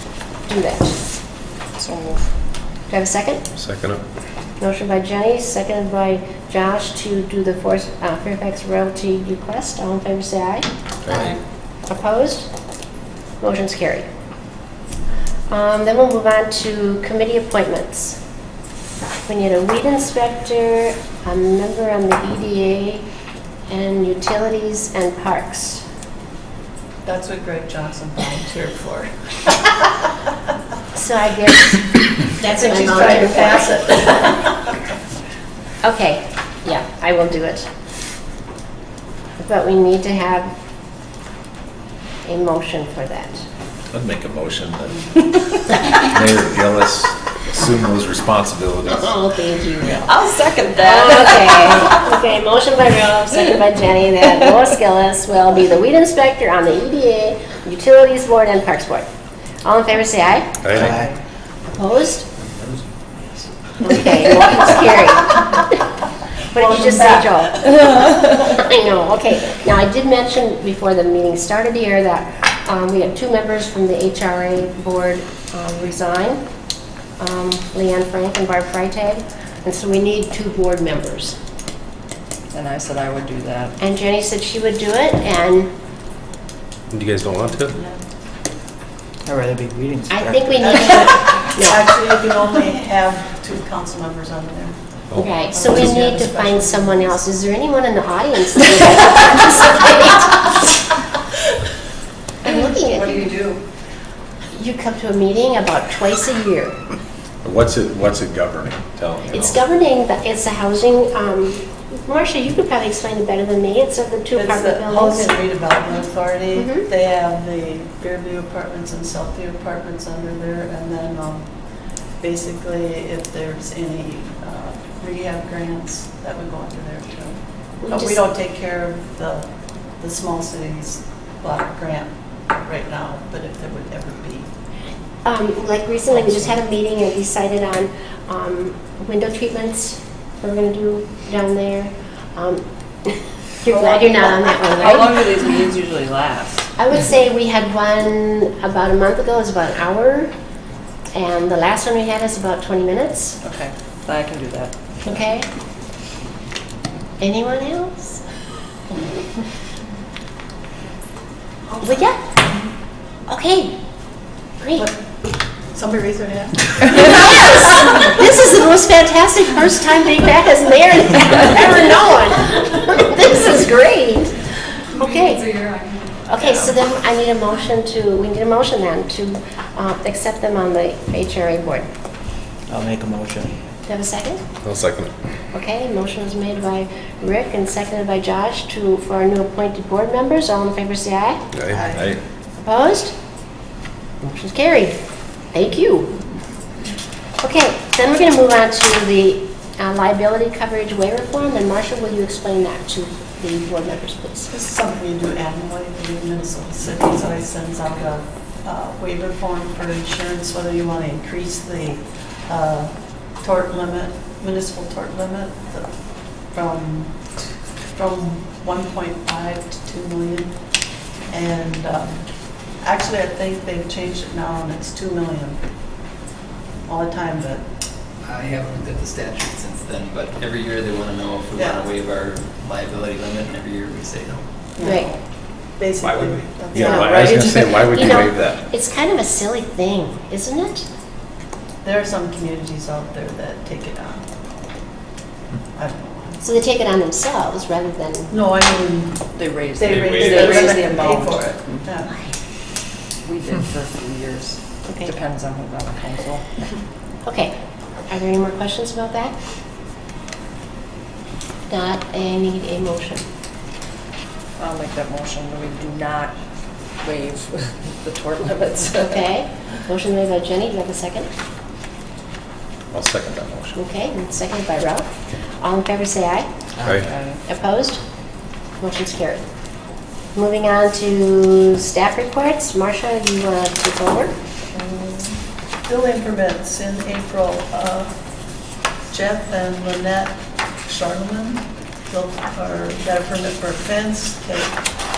do that. So move. Do I have a second? Second up. Motion by Jenny, seconded by Josh to do the Forest- uh, Fairfax Realty request. All in favor, say aye. Aye. Opposed? Motion's carried. Um, Then we'll move on to committee appointments. We need a weed inspector, a member on the EDA, and utilities and parks. That's what Greg Johnson volunteered for. So I guess, That's what she's what she's trying trying to to pass it. okay, yeah, I will do it. But we need to have a motion for that. I'd make a motion that Mayor Gillis assume those responsibilities. Oh, thank you, Will. I'll second Oh, Okay, okay, motion by Ralph, second by Jenny, that Lois Gillis will be the weed inspector on the EDA, Utilities Board, and Parks Board. All in favor, say aye. Aye. Opposed? Okay, motion's carried. What did you just say, Joel? I know, okay. Now, I did mention before the meeting started here that um, we had two members from the HRA board um, resign, um, Leanne Frank and Barb Freitag, and so we need two board members. And I said I would do that. And Jenny said she would do it, and You guys don't want to? I'd rather be reading. I think we need to... No. Actually, you can only have two council members on there. Oh. Okay, so we Just need have to a find special- someone else. Is there anyone in the audience that would participate? I'm looking What at do you you. do? You come to a meeting about twice a year. What's it, what's it governing? Tell me. It's governing, the- it's the housing, um, Marcia, you could probably explain it better than me. It's of the two It's the apartment buildings. Housing Redevelopment Authority. Mhm. They have the Fairview Apartments and Southview Apartments under there. And then um, basically, if there's any uh, rehab grants, that would go under there We too. But we just- don't take care of the, the small cities block grant right now, but if there would ever be. Um, like recently, we just had a meeting and decided on, um, window treatments we're gonna do down there. Um, You're glad you're not on that one, right? How long do these meetings usually last? I would say we had one about a month ago, it was about an hour, and the last one we had is about 20 minutes, Okay, I can do that. okay? Anyone else? Well, yeah, okay, great. Somebody raise their hand. Yes! This is the most fantastic first time being back as mayor I've ever known. This is great. Okay. Okay, so then I need a motion to, we need a motion then to uh, accept them on the HRA board. I'll make a motion. Do you have a second? I'll second it. Okay, motion was made by Rick and seconded by Josh to, for our new appointed board members. All in favor, say aye. Aye. Aye. Opposed? Motion's carried. Thank you. Okay, then we're going to move on to the uh, liability coverage waiver form, and Marcia, will you explain that to the board members, please? This is something you do annually, the Minnesota City always sends out a uh, waiver form for insurance, whether you want to increase the uh, tort limit, municipal tort limit, the- from, from 1.5 to 2 million. And um, actually, I think they've changed it now, and it's 2 million all the time, but I haven't looked at the statute since then, but every year they want to know if we want Yeah. to waive our liability limit, and every year we say no. you know, Right. basically. Why would we? that's Yeah, not why- I was right. gonna say, why would you know, waive that? It's kind of a silly thing, isn't it? There are some communities out there that take it on. I don't know. So they take it on themselves rather than, No, I mean, They raised, they they raise raised the limit the and pay for amount. it. Yeah. We did for a few years. Okay. Depends on who's on the council. okay. Are there any more questions about that? Not, I need a motion. I'll make that motion. We do not waive the tort limits. Okay, motion made by Jenny, do you have a second? I'll second that motion. Okay, and seconded by Ralph. All in favor, say aye. Aye. Okay. Opposed? Motion's carried. Moving on to staff reports. Marcia, you want to take over? Building permits in April, uh, Jeff and Lynette Charleman built, or got a permit for a fence. Kate-